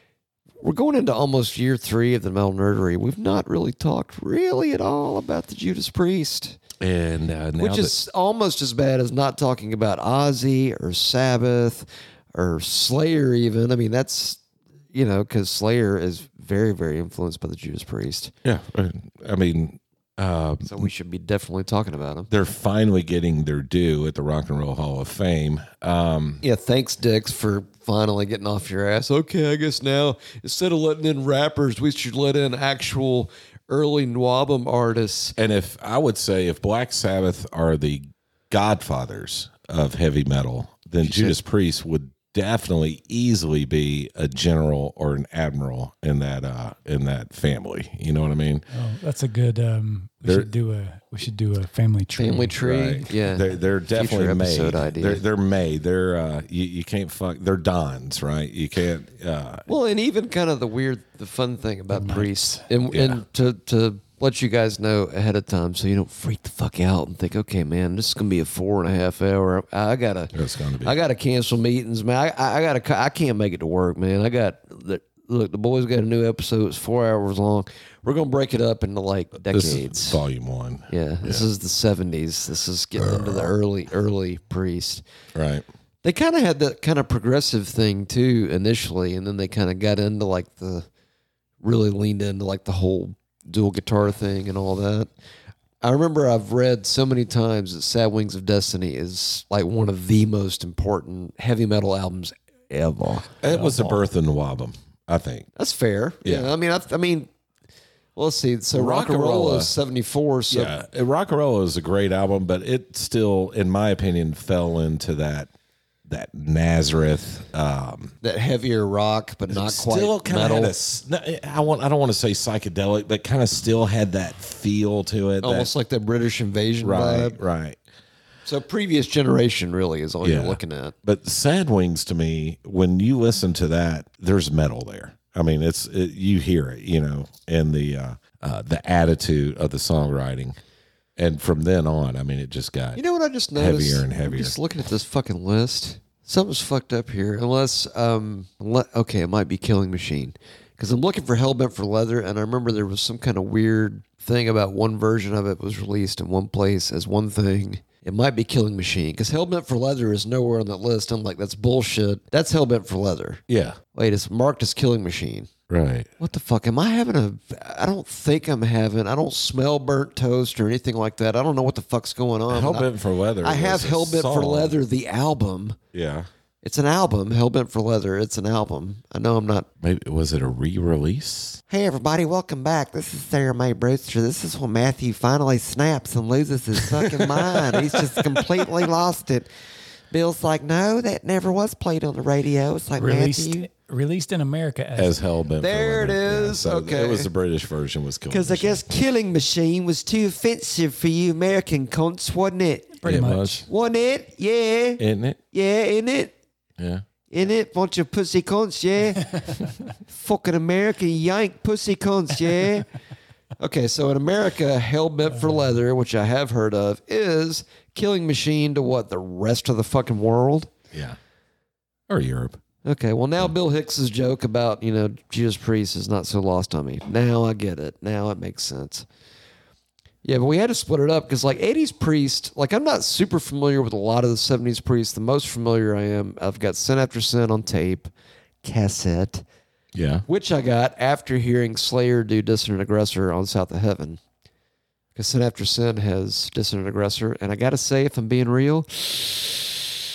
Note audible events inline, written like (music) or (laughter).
we're going into almost year three of the malnerdery. We've not really talked really at all about the Judas Priest. And uh, now which that- is almost as bad as not talking about Ozzy or Sabbath or Slayer. Even I mean, that's you know because Slayer is very very influenced by the Judas Priest, yeah, uh, I mean, uh, so we should be definitely talking about them. they're finally getting their due at the Rock and Roll Hall of Fame. Um, Yeah, thanks, Dix, for finally getting off your ass. Okay, I guess now instead of letting in rappers, we should let in actual early Nwabum artists. and if I would say if Black Sabbath are the godfathers of heavy metal, then Judas Priest would definitely easily be a general or an admiral in that uh, in that family. You know what I mean? Oh, that's a good. Um, we There- should do a. We should do a family tree. Family tree, Right. yeah. They're, they're definitely episode made. idea. They're, they're made. They're uh, you, you can't fuck. They're dons, right? You can't. Uh, Well, and even kind of the weird, the fun thing about priests, and, and to to let you guys know ahead of time, so you don't freak the fuck out and think, okay, man, this is gonna be a four and a half hour. I, I gotta, It's gonna be. I gotta cancel meetings, man. I, I, I gotta, ca- I can't make it to work, man. I got the look. The boys got a new episode. It's four hours long. We're gonna break it up into like this decades. is volume one, yeah, this is the seventies. This is getting into Uh. the early, early priest right? they kind of had that kind of progressive thing too initially and then they kind of got into like the really leaned into like the whole dual guitar thing and all that i remember i've read so many times that sad wings of destiny is like one of the most important heavy metal albums ever It was the birth of Nwabum, I think. that's fair yeah, Yeah. i mean i, I mean well, let's see so rock, and roll Rock'n'Rolla. is 74 so Yeah, and Rock and Roll is a great album, but it still, in my opinion, fell into that that Nazareth. Um, that heavier rock but not quite still kind of metal had a s- no, I want. I don't want to say psychedelic, but kind of still had that feel to it. that- almost like the british invasion right, vibe right. So previous generation really is all you're Yeah. looking at. But Sad Wings to me, when you listen to that, there's metal there. I mean, it's it, you hear it, you know, and the uh, uh, the attitude of the songwriting, and from then on, I mean, it just got You know what I just noticed? Heavier and I'm heavier. just looking at this fucking list. Something's fucked up here. Unless, um, le- okay, it might be Killing Machine because I'm looking for Hellbent for Leather, and I remember there was some kind of weird thing about one version of it was released in one place as one thing. It might be Killing Machine because Hellbent for Leather is nowhere on that list. I'm like, that's bullshit. That's Hellbent for Leather. yeah, Wait, it's marked as Killing Machine. right. What the fuck? Am I having a. I don't think I'm having. I don't smell burnt toast or anything like that. I don't know what the fuck's going on. Hellbent for Leather. I, I have was a Hellbent for song. Leather, the album. Yeah, It's an album. Hellbent for Leather. It's an album. I know I'm not. maybe was it a re-release? Hey, everybody, welcome back. This is Sarah Mae Brewster. This is when Matthew finally snaps and loses his (laughs) fucking mind. He's just completely lost it. Bill's like, no, that never was played on the radio. It's like, Released Matthew. released in America as, As Hellbent. There for it Leather. Yeah, is. so Okay. it was the British version was Killing. Because I Machine. guess Killing Machine was too offensive for you American cunts, wasn't it? pretty it much. was, Wasn't it? Yeah. isn't it? Yeah, in it. Yeah. In it, bunch of pussy cunts, yeah. Fucking American yank pussy cunts, yeah. Okay, so in America, Hell Bent for Leather, which I have heard of, is Killing Machine to what, the rest of the fucking world? Yeah. Or Europe. Okay, well, now Bill Hicks's joke about, you know, Jesus Priest is not so lost on me. Now I get it. Now it makes sense. Yeah, but we had to split it up because, like, 80s Priest, like, I'm not super familiar with a lot of the 70s Priest. The most familiar I am, I've got Sin After Sin on tape, cassette, Yeah. which I got after hearing Slayer do Dissident Aggressor on South of Heaven. Because Sin After Sin has Dissident Aggressor. And I got to say, if I'm being real,